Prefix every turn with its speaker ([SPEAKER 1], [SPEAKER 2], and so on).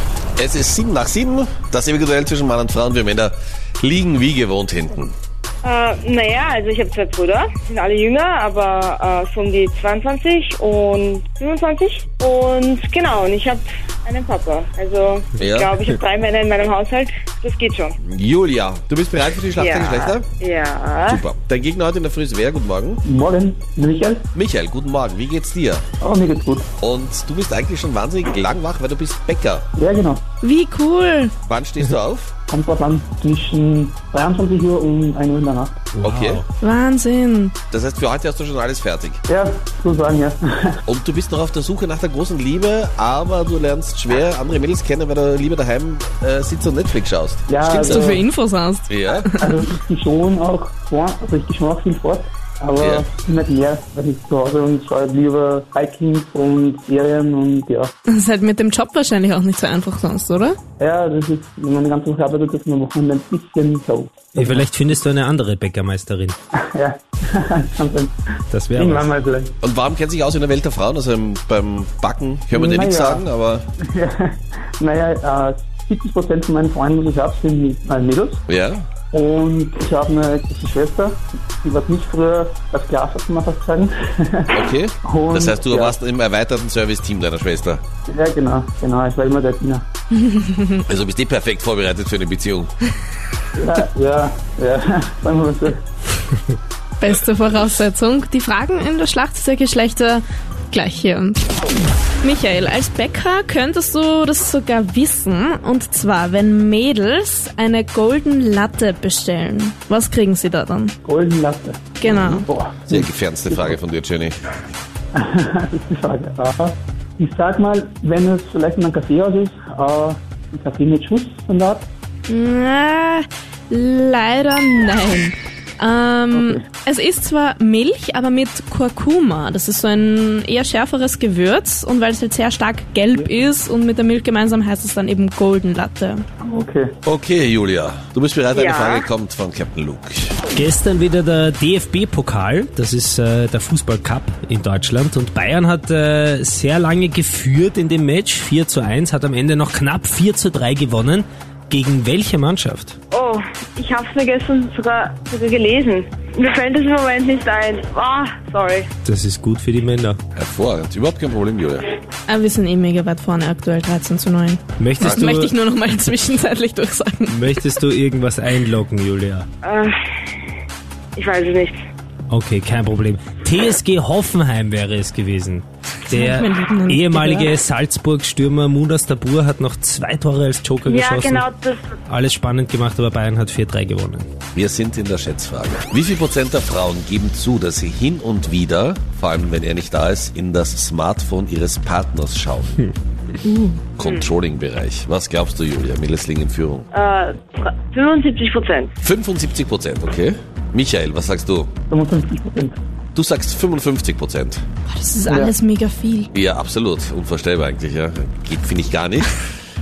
[SPEAKER 1] Es ist sieben nach sieben. Das ewige Duell zwischen Mann und Frau und wir Männer liegen wie gewohnt hinten.
[SPEAKER 2] Äh, naja, also ich habe zwei Brüder, die sind alle jünger, aber äh, so um die 22 und 25. Und genau, und ich habe einen Papa. Also
[SPEAKER 1] Ja.
[SPEAKER 2] ich glaube, ich habe drei Männer in meinem Haushalt. Das geht schon.
[SPEAKER 1] Julia, du bist bereit für die Schlacht der Geschlechter?
[SPEAKER 2] ja.
[SPEAKER 1] Super. Dein Gegner heute in der Früh ist wer? Guten Morgen.
[SPEAKER 3] Morgen, Michael.
[SPEAKER 1] Michael, guten Morgen. Wie geht's dir?
[SPEAKER 3] Oh, mir geht's gut.
[SPEAKER 1] Und du bist eigentlich schon wahnsinnig lang wach, weil du bist Bäcker.
[SPEAKER 3] Ja, genau.
[SPEAKER 4] Wie cool.
[SPEAKER 1] Wann stehst du auf?
[SPEAKER 3] Kommt drauf an, zwischen 23 Uhr und 1 Uhr in der Nacht.
[SPEAKER 1] Okay.
[SPEAKER 4] Wahnsinn.
[SPEAKER 1] Das heißt, für heute hast du schon alles fertig.
[SPEAKER 3] Ja, sozusagen, ja.
[SPEAKER 1] Und du bist noch auf der Suche nach der großen Liebe, aber du lernst schwer andere Mädels kennen, weil du lieber daheim äh, sitzt und Netflix schaust.
[SPEAKER 3] ja
[SPEAKER 4] Was
[SPEAKER 3] also,
[SPEAKER 4] du für Infos hast.
[SPEAKER 1] Ja.
[SPEAKER 3] also ich gehe schon auch vor, also ich gehe schon auch viel fort, aber
[SPEAKER 1] Ja.
[SPEAKER 3] nicht mehr, weil ich zu Hause und schaue halt lieber Hiking und Serien und ja.
[SPEAKER 4] Das ist halt mit dem Job wahrscheinlich auch nicht so einfach sonst, oder?
[SPEAKER 3] Ja, das ist, wenn man eine ganze Woche arbeitet, ist man am Wochenende ein bisschen so.
[SPEAKER 5] Ja, vielleicht findest du eine andere Bäckermeisterin.
[SPEAKER 3] Ja, kann sein.
[SPEAKER 5] Das wäre
[SPEAKER 3] Irgendwann
[SPEAKER 5] was.
[SPEAKER 3] mal vielleicht.
[SPEAKER 1] Und warum kennt sich aus in der Welt der Frauen? Also im, beim Backen können wir dir
[SPEAKER 3] Na
[SPEAKER 1] nichts
[SPEAKER 3] ja.
[SPEAKER 1] sagen, aber
[SPEAKER 3] Naja, äh, 70% von meinen Freunden, die ich habe, sind mit- äh, Mädels.
[SPEAKER 1] ja.
[SPEAKER 3] Und ich habe eine große Schwester, die war nicht früher das Glas, hat man fast sagen.
[SPEAKER 1] Okay.
[SPEAKER 3] Und,
[SPEAKER 1] das heißt, du
[SPEAKER 3] ja.
[SPEAKER 1] warst im erweiterten Service-Team deiner Schwester.
[SPEAKER 3] ja, genau, genau, ich war immer der Diener.
[SPEAKER 1] Also bist du perfekt vorbereitet für eine Beziehung.
[SPEAKER 3] Ja, ja, ja, sagen wir mal so.
[SPEAKER 4] Beste Voraussetzung. Die Fragen in der Schlacht der Geschlechter gleich hier. Michael, als Bäcker könntest du das sogar wissen. Und zwar, wenn Mädels eine Golden Latte bestellen. Was kriegen sie da dann?
[SPEAKER 3] Golden Latte.
[SPEAKER 4] Genau.
[SPEAKER 3] Boah,
[SPEAKER 1] Hm? Sehr gefernste Frage von dir, Jenny.
[SPEAKER 3] das ist die Frage. Aber ich sag mal, wenn es vielleicht in einem Kaffeehaus ist, äh, ein Kaffee mit Schuss und da,
[SPEAKER 4] Na, Äh, leider nein. Ähm, Es ist zwar Milch, aber mit Kurkuma. Das ist so ein eher schärferes Gewürz und weil es jetzt sehr stark gelb ist und mit der Milch gemeinsam heißt es dann eben Golden Latte.
[SPEAKER 3] okay.
[SPEAKER 1] Okay, Julia. Du bist bereit, eine
[SPEAKER 2] Ja.
[SPEAKER 1] Frage kommt von Captain Luke.
[SPEAKER 5] Gestern wieder der DFB-Pokal, das ist äh, der Fußball-Cup in Deutschland. Und Bayern hat äh, sehr lange geführt in dem Match, 4 zu 1, hat am Ende noch knapp 4 zu 3 gewonnen. Gegen welche Mannschaft?
[SPEAKER 2] Oh, ich habe es mir gestern sogar, sogar gelesen. Mir fällt es im Moment nicht ein. Ah, sorry.
[SPEAKER 5] Das ist gut für die Männer.
[SPEAKER 1] Hervorragend. Überhaupt kein Problem, Julia.
[SPEAKER 4] Aber wir sind eh mega weit vorne aktuell, 13 zu 9.
[SPEAKER 5] Möchtest
[SPEAKER 4] Das
[SPEAKER 5] du,
[SPEAKER 4] möchte ich nur noch mal zwischenzeitlich durchsagen.
[SPEAKER 5] möchtest du irgendwas einloggen, Julia?
[SPEAKER 2] Äh, ich weiß es nicht.
[SPEAKER 5] Okay, kein Problem. TSG Hoffenheim wäre es gewesen. Der
[SPEAKER 4] mein Leben noch nicht
[SPEAKER 5] ehemalige
[SPEAKER 4] gehört.
[SPEAKER 5] Salzburg-Stürmer Mudas Tabur hat noch zwei Tore als Joker
[SPEAKER 2] Ja,
[SPEAKER 5] geschossen.
[SPEAKER 2] genau, das,
[SPEAKER 5] Alles spannend gemacht, aber Bayern hat 4-3 gewonnen.
[SPEAKER 1] Wir sind in der Schätzfrage. Wie viel Prozent der Frauen geben zu, dass sie hin und wieder, vor allem wenn er nicht da ist, in das Smartphone ihres Partners schauen?
[SPEAKER 3] Hm.
[SPEAKER 1] Controlling-Bereich. Was glaubst du, Julia? Millesling in Führung.
[SPEAKER 2] äh, 75 Prozent.
[SPEAKER 1] 75 Prozent, okay. Michael, was sagst du?
[SPEAKER 3] 55 Prozent.
[SPEAKER 1] Du sagst 55 Prozent.
[SPEAKER 4] Das ist alles mega viel.
[SPEAKER 1] Ja, absolut. Unvorstellbar eigentlich, ja. Geht, finde ich, gar nicht.